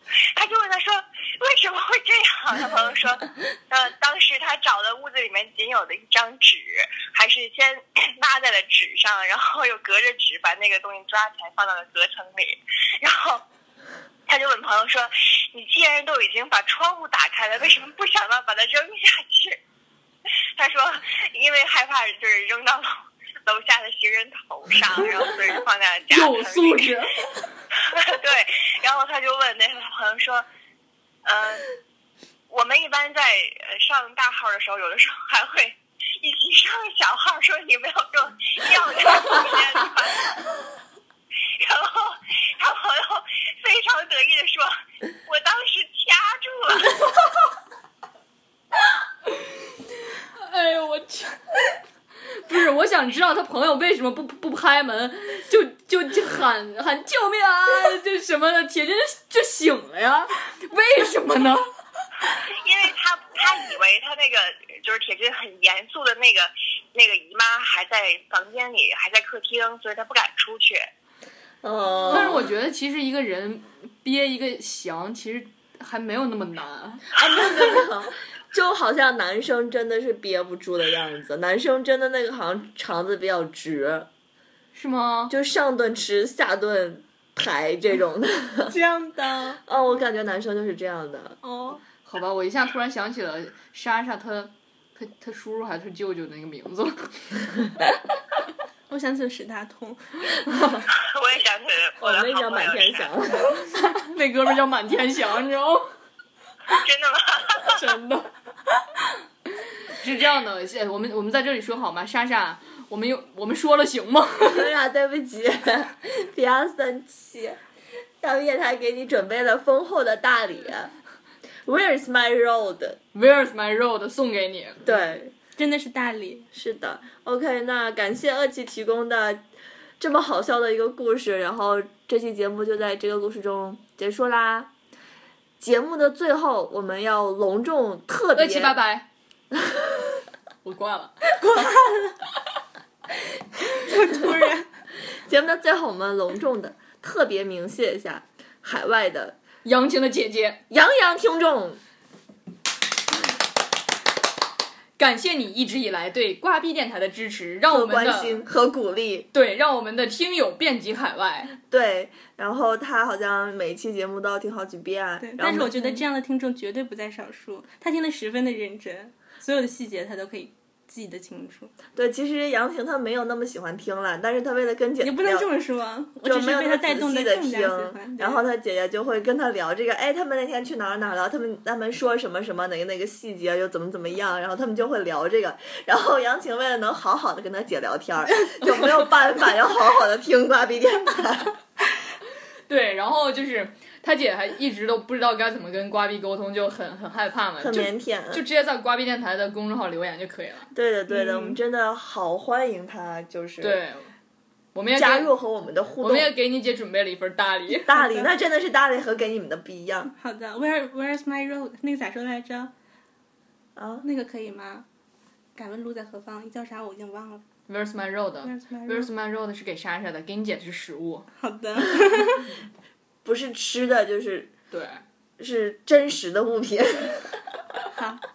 他就问他说：“为什么会这样？”他朋友说：“呃，当时他找的屋子里面仅有的一张纸，还是先 拉在了纸上，然后又隔着纸把那个东西抓起来放到了隔层里。”然后他就问朋友说：“你既然都已经把窗户打开了，为什么不想 到把它扔下去？”他说：“因为害怕就是扔到楼楼下的行人头上，然后所以就放在了家。 有素质。 对，然后他就问那个朋友说，呃，我们一般在呃上大号的时候，有的时候还会一起上小号，说你们要说要这个空间吗？然后他朋友非常得意的说，我当时掐住了。 哎呦我去！不是，我想知道他朋友为什么不不拍门，就就就喊喊救命啊，就什么的，铁真就醒了呀？为什么呢？因为他他以为他那个就是铁军很严肃的那个那个姨妈还在房间里，还在客厅，所以他不敢出去。哦 但是我觉得，其实一个人憋一个翔，其实还没有那么难。就好像男生真的是憋不住的样子，男生真的那个好像肠子比较直，是吗？就上顿吃下顿排这种的。这样的哦，我感觉男生就是这样的。哦，好吧，我一下突然想起了莎莎她她她叔叔还是她舅舅那个名字了。 我想起了史大通，我也想起来，我哦我的们好叫朋满友天是翔， 那哥们儿叫满天翔，你知道吗？ 真的吗？ 真的。是这样的，现我们我们在这里说好吗？莎莎，我们有我们说了行吗？ 哥俩哎对不起，不要生气。大叶台给你准备了丰厚的大礼，Where's my road？ Where's my road？送给你。对，真的是大理。是的，OK，那感谢恶奇提供的这么好笑的一个故事，然后这期节目就在这个故事中结束啦。节目的最后，我们要隆重特别恶奇拜拜。 我挂了。突然，节目的最后，我们隆重的特别鸣谢一下海外的杨晴的姐姐，洋洋听众，感谢你一直以来对挂壁电台的支持，让我和们关的心和鼓励。对让我们的听友遍及海外。对，然后他好像每一期节目都要听好几遍，啊对，然但是后嗯我觉得这样的听众绝对不在少数，他听得十分的认真，所有的细节他都可以记得清楚。对，其实杨婷她没有那么喜欢听了，但是她为了跟姐姐也不能这么说啊，我就只没有是被那么他带仔动细的的更加喜欢听，。然后他姐姐就会跟他聊这个，哎，他们那天去哪儿哪儿了，他们他们说什么什么哪个哪个细节又怎么怎么样，然后他们就会聊这个。然后杨晴为了能好好的跟他姐聊天儿，就没有办法要好好的听瓜逼电台。对，然后就是她姐还一直都不知道该怎么跟瓜逼沟通，就很很害怕嘛，很就腼腆，就直接在瓜逼电台的公众号留言就可以了。对的对的，嗯我们真的好欢迎他，就是对，我们也给加入和我们的互我动们。也给你姐准备了一份大礼。大理那真的是大理和给你们的不一样好的，Where Where's my road？那个咋说来着？啊！那个可以吗？敢问路在何方？叫啥我已经忘了。 Where's my road？ Where's my road？ Where's my road 是给莎莎的，给你姐的是食物。好 的，不是吃的，就是对，是真实的物品。好，